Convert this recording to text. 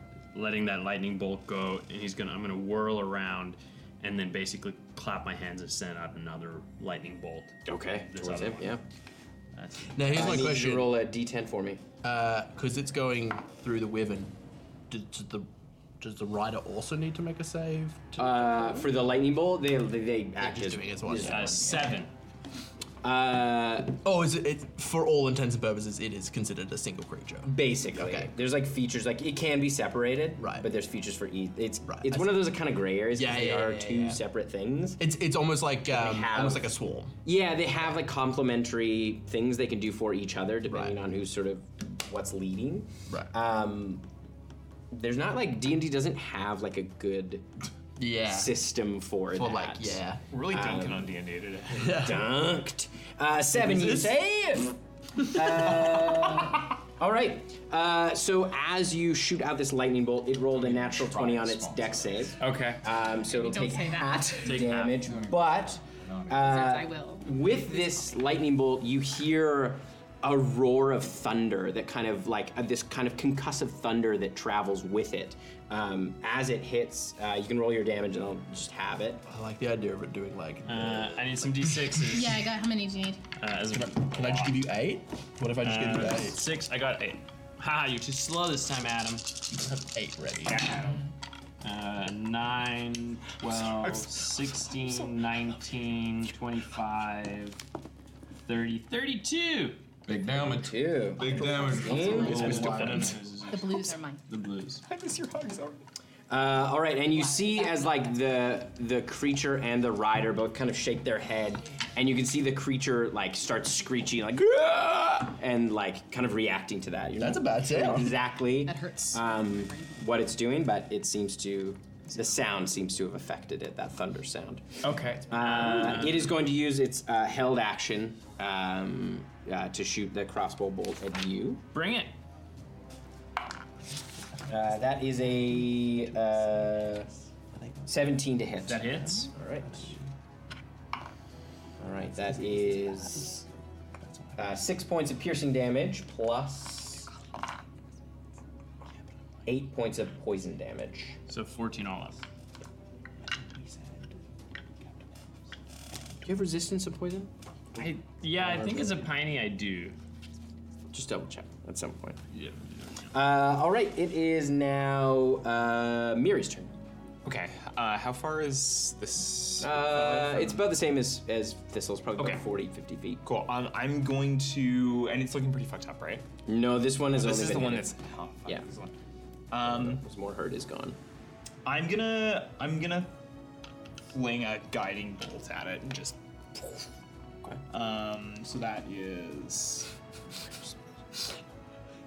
letting that lightning bolt go, and he's gonna. I'm gonna whirl around, and then basically clap my hands and send out another lightning bolt. Okay, This towards other him, one. yeah. That's Now here's I my need you to question. roll a d10 for me. Because Uh, it's going through the wyvern. Does, does the does the rider also need to make a save? Uh, for the lightning bolt, they they, they act as doing as one. Uh, seven. Uh, oh, is it, it for all intents and purposes? It is considered a single creature. Basically, there's like features like it can be separated, right? But there's features for each. It's it's one of those kind of gray areas. 'cause Yeah, they yeah, are yeah, two yeah. separate things. It's it's almost like um, have- almost like a swarm. Yeah, they have like complementary things they can do for each other depending on who's sort of what's leading. Right. Um, there's not like D and D doesn't have like a good Yeah. system for, For, that. Um, like, yeah. We're really dunking on D and D&D today. Dunked. Uh, seven, you Is this- save. Uh, All right. Uh, so as you shoot out this lightning bolt, it rolled a natural twenty on its deck save. Okay. Um, so it'll Don't take say that. half Take half. damage, but uh, I will. with this lightning bolt, you hear a roar of thunder that kind of like uh, this kind of concussive thunder that travels with it. Um, as it hits, uh, you can roll your damage, and I'll just have it. I like the idea of it doing like. Uh, I need some d6s. Yeah, I got. How many do you need? Uh, as can, I, can I just give you eight? What if I just give you eight? Six. I got eight. Haha, you're too slow this time, Adam. You have eight ready. Uh, 9, 12, 16, 19, 25, 30, 32. Big damage. Two. Big damage. The blues are mine. The blues. I miss your hugs. Uh, all right, and you see as like the the creature and the rider both kind of shake their head, and you can see the creature like starts screeching like "Grrrr!" and like kind of reacting to that. You're That's not a bad sure sound. Exactly. That hurts. Um, what it's doing, but it seems to the sound seems to have affected it. That thunder sound. Okay. Mm-hmm. Uh, it is going to use its uh, held action um, uh, to shoot the crossbow bolt at you. Bring it. Uh, that is a uh, 17 to hit. That hits. All right. All right. That is uh, six points of piercing damage plus eight points of poison damage. So 14 all up. Do you have resistance to poison? I, yeah, I think as a piney I do. Just double check at some point. Yeah. Uh, all right. It is now uh, Miri's turn. Okay. Uh, how far is this? Uh, it's about the same as as thistles, probably about 40, 50 feet. Cool. Um, I'm going to, and it's looking pretty fucked up, right? No, this one is Oh, this only is been the one hit. that's. Oh, fuck, Yeah. this is the one. Um, There's more hurt is gone. I'm gonna, I'm gonna fling a guiding bolt at it and just. Um, so that is.